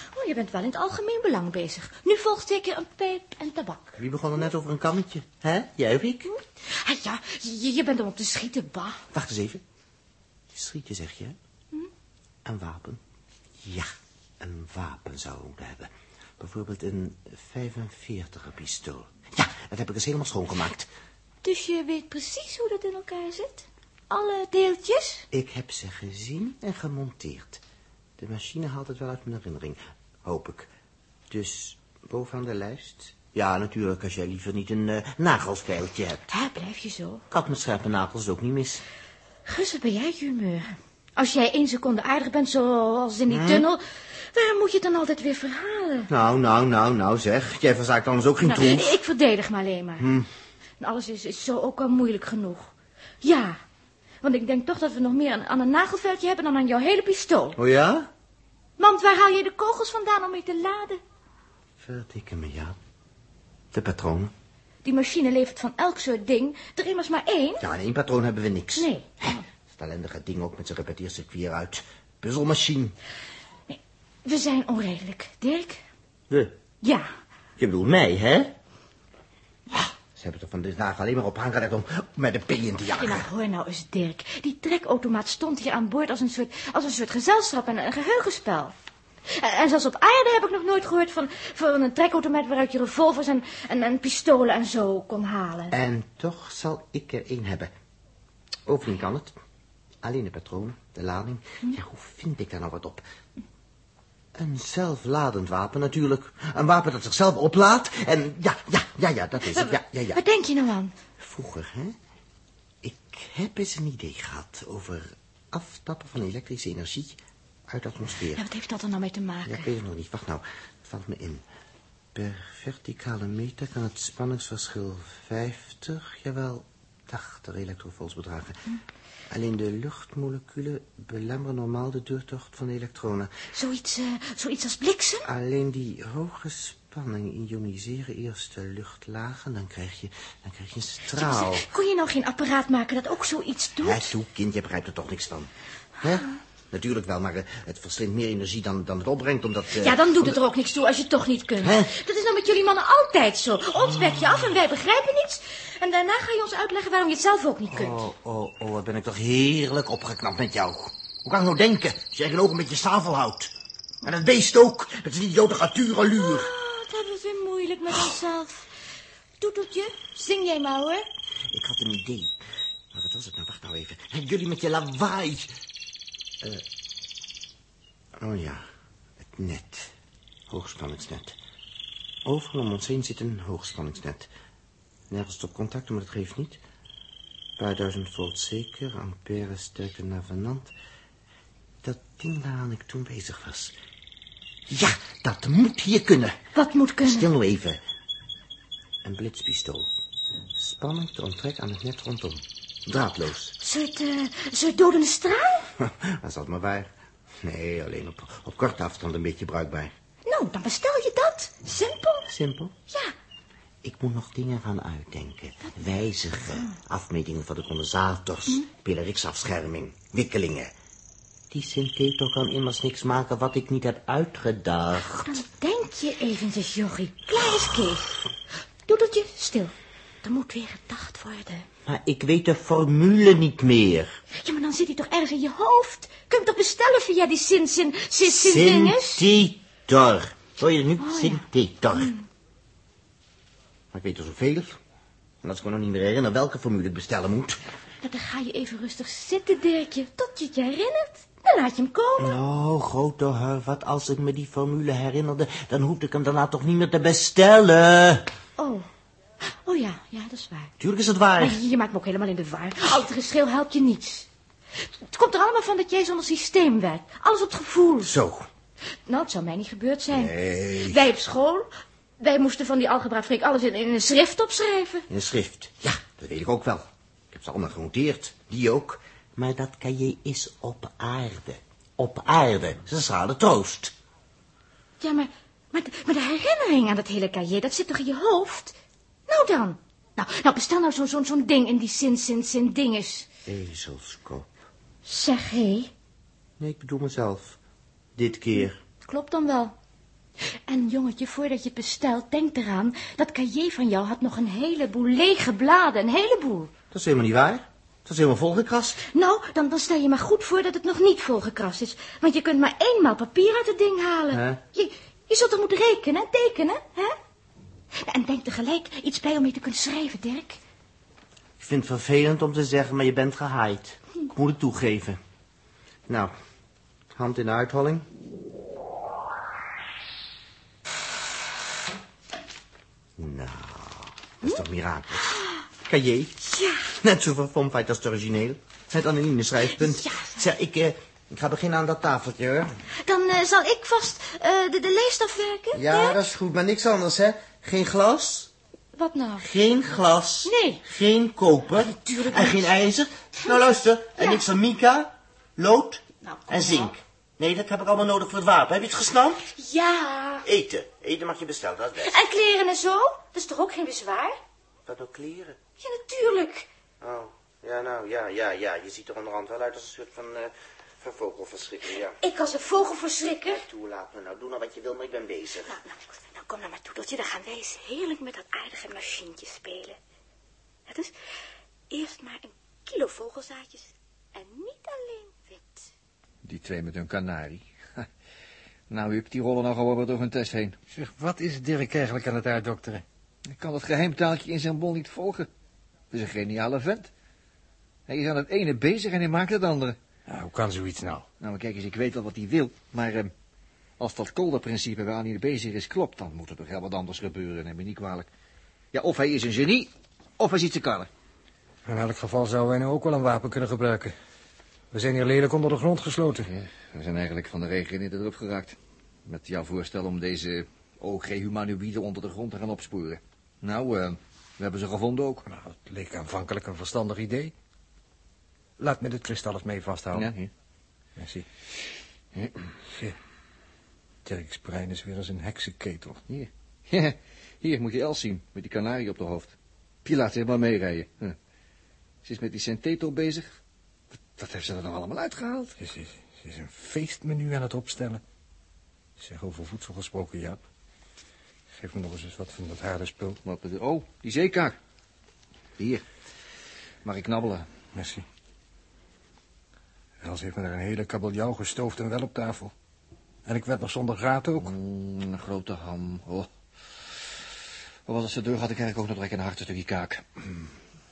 Oh, je bent wel in het algemeen belang bezig. Nu volgt zeker een pijp en tabak. Wie begon er net over een kammetje? Hè? Jij of ik? Ah, ja, je, je bent om op te schieten, bah. Wacht eens even. Schietje, zeg je? hè? Een wapen? Ja, een wapen zou ik moeten hebben. Bijvoorbeeld een 45 pistool. Ja, dat heb ik eens helemaal schoongemaakt. Dus je weet precies hoe dat in elkaar zit? Alle deeltjes? Ik heb ze gezien en gemonteerd. De machine haalt het wel uit mijn herinnering, hoop ik. Dus bovenaan de lijst? Ja, natuurlijk, als jij liever niet een eh nagelspijltje hebt. Ja, blijf je zo. Ik had mijn scherpe nagels ook niet mis. Gus, wat ben jij je humeur? Als jij één seconde aardig bent, zoals in die tunnel... waarom moet je het dan altijd weer verhalen? Nou, nou, nou, nou zeg. Jij verzaakt anders ook geen Nou, troef. ik verdedig me alleen maar. En alles is, is zo ook al moeilijk genoeg. Ja, want ik denk toch dat we nog meer aan, aan een nagelveldje hebben... dan aan jouw hele pistool. Oh ja? Want waar haal je de kogels vandaan om mee te laden? Verdikken me, ja. De patronen. Die machine levert van elk soort ding er immers maar één. Nou, aan één patroon hebben we niks. Nee. Hè, dat ellendige ding ook met zijn repeteercircuit eruit. Puzzelmachine. We zijn onredelijk. Dirk? De. Ja. Je bedoelt mij, hè? Ja, Ze hebben er vandaag alleen maar op aangelegd om om met de pil in te Ja, nou, jagen. hoor nou eens, Dirk. Die trekautomaat stond hier aan boord als een soort, als een soort gezelschap en een geheugenspel. En, en zelfs op aarde heb ik nog nooit gehoord van, van een trekautomaat waaruit je revolvers en, en, en pistolen en zo kon halen. En toch zal ik er één hebben. Bovendien kan het. Alleen de patroon, de lading. Ja, hoe vind ik daar nou wat op? Een zelfladend wapen natuurlijk. Een wapen dat zichzelf oplaadt. En ja, ja, ja, ja, dat is het. Ja, ja, ja. Wat denk je nou aan? Vroeger, hè? Ik heb eens een idee gehad over aftappen van elektrische energie uit de atmosfeer. Ja, wat heeft dat er nou mee te maken? Ja, ik weet het nog niet. Wacht nou. Het valt me in. Per verticale meter kan het spanningsverschil 50, jawel, 80 elektrovolts bedragen. Alleen de luchtmoleculen belemmeren normaal de doortocht van de elektronen. Zoiets, eh, zoiets als bliksem? Alleen die hoge spanning ioniseren eerst de luchtlagen, dan krijg je, dan krijg je een straal. Kon je nou geen apparaat maken dat ook zoiets doet? Hè, toe, kind, je begrijpt er toch niks van. Ah. Hè? Natuurlijk wel, maar eh, het verslindt meer energie dan, dan het opbrengt, omdat... eh, Ja, dan doet omdat- het er ook niks toe als je het toch niet kunt. Hè? Dat is nou met jullie mannen altijd zo. Ons bek je af en wij begrijpen niets. En daarna ga je ons uitleggen waarom je het zelf ook niet kunt. Oh, oh, oh, wat ben ik toch heerlijk opgeknapt met jou. Hoe kan ik nou denken, als jij ook een beetje stavel houdt? En dat beest ook, met zijn idiote gaturenluur. Wat hebben we weer moeilijk met onszelf. Toeteltje, zing jij maar hoor. Ik had een idee. Maar wat was het nou? Wacht nou even. Hè, Jullie met je lawaai. Eh, oh ja, het net. Hoogspanningsnet. Overal om ons heen zit een hoogspanningsnet. Nergens tot contact, maar dat geeft niet. paar duizend volt zeker, ampère sterke navenant. Dat ding waaraan ik toen bezig was. Ja, dat moet hier kunnen. Wat moet kunnen? Stil nou even. Een blitspistool. Spanning te onttrek aan het net rondom. Draadloos. Soort, eh, soort dodende straal? Dat is dat maar waar. Nee, alleen op, op korte afstand een beetje bruikbaar. Nou, dan bestel je dat. Simpel. Simpel. Ja, Ik moet nog dingen gaan uitdenken. Wijzigen, afmetingen van de condensators, pillerixafscherming, wikkelingen. Die synthetor kan immers niks maken wat ik niet heb uitgedacht. dan denk je eventjes, Jochie. Klaar is Kees. Doedeltje, stil. Er moet weer gedacht worden. Maar ik weet de formule niet meer. Ja, maar dan zit hij toch ergens in je hoofd? Kun je hem toch bestellen via die sin sin sin sin dinges? Synthetor. Hoor je nu? Oh, ja. Mm. Synthetor. Maar ik weet er zoveel. En als ik me nog niet meer herinner welke formule ik bestellen moet. Nou, dan ga je even rustig zitten, Dirkje, tot je het je herinnert. Dan laat je hem komen. Nou, grote heur, wat als ik me die formule herinnerde, dan hoefde ik hem daarna toch niet meer te bestellen. Oh. Oh ja, ja, dat is waar. Tuurlijk is het waar. Maar je, je maakt me ook helemaal in de war. Al het geschreeuw helpt je niets. Het komt er allemaal van dat jij zonder systeem werkt. Alles op het gevoel. Zo. Nou, het zou mij niet gebeurd zijn. Wij op school, wij moesten van die algebra freak alles in, in een schrift opschrijven. In een schrift. Ja, dat weet ik ook wel. Ik heb ze allemaal genoteerd. Die ook. Maar dat cahier is op aarde. Op aarde. Ze schade troost. Ja, maar, maar, de- maar de herinnering aan dat hele cahier, dat zit toch in je hoofd? Nou dan. Nou, nou bestel nou zo'n zo'n zo'n ding in die zin, zin, zin dinges. Ezelskop. Zeg, hé, Nee, ik bedoel mezelf. Dit keer. klopt dan wel. En jongetje, voordat je het bestelt, denk eraan... dat cahier van jou had nog een heleboel lege bladen, een heleboel. Dat is helemaal niet waar. Dat is helemaal volgekrast. Nou, dan, dan stel je maar goed voor dat het nog niet volgekrast is. Want je kunt maar eenmaal papier uit het ding halen. Hè? Je, je zult er moeten rekenen, tekenen, hè? En denk tegelijk iets bij om mee te kunnen schrijven, Dirk. Ik vind het vervelend om te zeggen, maar je bent gehaaid. Ik moet het toegeven. Nou, hand in de uitholling. Nou, dat is toch mirakel. Cahier. Ja. Net zoveel fomfeit als het origineel. Het anonieme schrijfpunt. Ja. Zeg, ik, eh, ik ga beginnen aan dat tafeltje, hoor. Dan eh, zal ik vast eh, de, de lijst afwerken, Ja, Dirk. dat is goed, maar niks anders, hè. Geen glas, Wat nou? geen glas. Nee. Geen koper. natuurlijk en niet. geen ijzer. Nou, luister. En Ja. niks van mica, lood Nou, kom en nou. zink. Nee, dat heb ik allemaal nodig voor het wapen. Heb je het gesnapt? Ja. Eten. Eten mag je bestellen, dat is best. En kleren en zo? Dat is toch ook geen bezwaar? Wat ook kleren. Ja, natuurlijk. Oh, ja, nou, ja, ja, ja. Je ziet er onderhand wel uit als een soort van, eh van vogelverschrikker, ja. Ik als een vogelverschrikker. Toe, laat me nou. Doen nou wat je wil, maar ik ben bezig. Nou, nou, nou, kom nou maar toe, Dotje. Dan gaan wij eens heerlijk met dat aardige machientje spelen. Het is eerst maar een kilo vogelzaadjes. En niet alleen wit. Die twee met hun kanarie. Ha. Nou, Huub, die rollen nog over door hun test heen. Zeg, wat is Dirk eigenlijk aan het uitdokteren? Ik kan dat geheimtaaltje in zijn bol niet volgen. Het is een geniale vent. Hij is aan het ene bezig en hij maakt het andere. Nou, hoe kan zoiets nou? Nou, maar kijk eens, ik weet wel wat hij wil, maar ehm, als dat kolderprincipe waar hij bezig is klopt, dan moet er toch heel wat anders gebeuren, neem me niet kwalijk. Ja, of hij is een genie, of hij ziet te kallen. In elk geval zouden wij nu ook wel een wapen kunnen gebruiken. We zijn hier lelijk onder de grond gesloten. We zijn eigenlijk van de regen in de drup geraakt. Met jouw voorstel om deze OG-humanoïden onder de grond te gaan opsporen. Nou, ehm, we hebben ze gevonden ook. Nou, het leek aanvankelijk een verstandig idee. Laat me dit kristal eens mee vasthouden. Ja. Nou, Merci. Zie. Dirk's brein is weer als een heksenketel. Hier. Ja, hier moet je Els zien, met die kanarie op de hoofd. Die laat ze helemaal meerijden. Huh. Ze is met die Senteto bezig. Wat, wat heeft ze er nou allemaal uitgehaald? Ze is, ze is- ze is een feestmenu aan het opstellen. Zeg, over voedsel gesproken, Jaap. Geef me nog eens eens wat van dat harde spul. Wat bedoel- Oh, die zeekaak. Hier. Mag ik knabbelen? Merci. Els heeft me er een hele kabeljauw gestoofd en wel op tafel. En ik werd nog zonder raad ook. Mm, een grote ham. Oh. Maar wat als ze deur had ik eigenlijk ook nog lekker een hard stukje kaak. Mm.